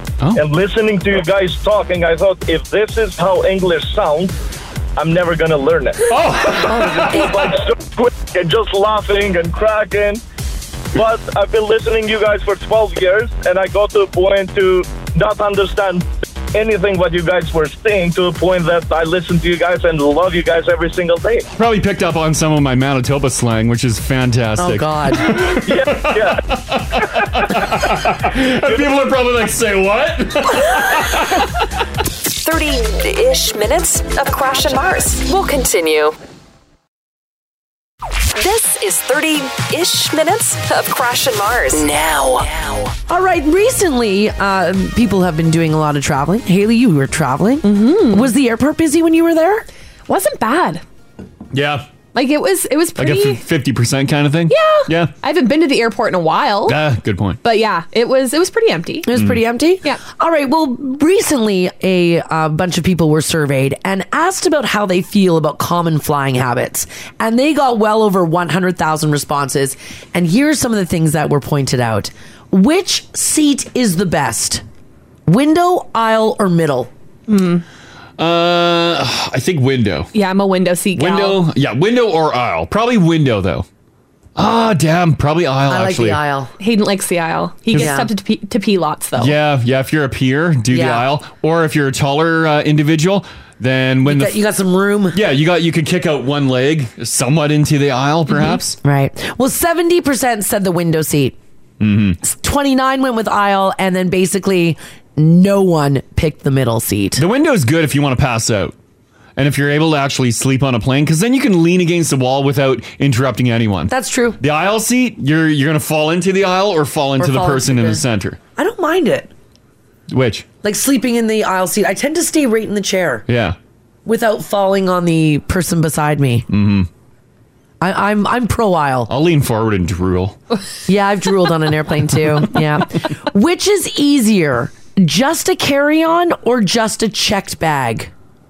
Oh. and listening to you guys talking. I thought, if this is how English sounds, I'm never gonna learn it. Oh, like so quick and just laughing and cracking. But I've been listening to you guys for 12 years, and I got to a point to not understand anything what you guys were saying to a point that I listen to you guys and love you guys every single day. Probably picked up on some of my Manitoba slang, which is fantastic. Oh, God. And people are probably like, say what? 30 ish minutes of Crash and Mars. We'll continue. This is 30 ish minutes of Crash and Mars. Now. All right. Recently, uh, people have been doing a lot of traveling. Haley, you were traveling. Mm-hmm. Was the airport busy when you were there? Wasn't bad. Yeah. Like it was. It was Like a pretty. f- 50% kind of thing? Yeah. I haven't been to the airport in a while. Yeah. good point. Oh. But yeah, it was it was pretty empty. It was pretty empty. Yeah. All right. Well, recently a uh, bunch of people were surveyed and asked about how they feel about common flying habits, and they got well over 100,000 responses. And here's some of the things that were pointed out: which seat is the best, window, aisle, or middle? Uh, I think window. Yeah, I'm a window seat gal. Window, yeah, window or aisle. Probably window though. Ah, damn, probably aisle. actually. Hayden likes the aisle. He Yeah. gets up to pee, to pee lots though. Yeah, yeah. If you're a peer, do the Yeah. aisle. Or if you're a taller uh, individual, then when You the got- you got some room. Yeah, you got you could kick out one leg somewhat into the aisle, perhaps. Right. Well, 70% said the window seat. Mm-hmm. 29 went with aisle, and then basically no one picked the middle seat. The window's good if you want to pass out. And if you're able to actually sleep on a plane, because then you can lean against the wall without interrupting anyone. That's true. The aisle seat, you're you're gonna fall into the aisle or fall into the fall person into in the the- center. I don't mind it. Which? Like sleeping in the aisle seat. I tend to stay right in the chair Yeah. without falling on the person beside me. Mm-hmm. I, I'm I'm pro aisle. I'll lean forward and drool. Oh, Yeah, I've drooled on an airplane too. Yeah. Which is easier, just a carry on or just a checked bag?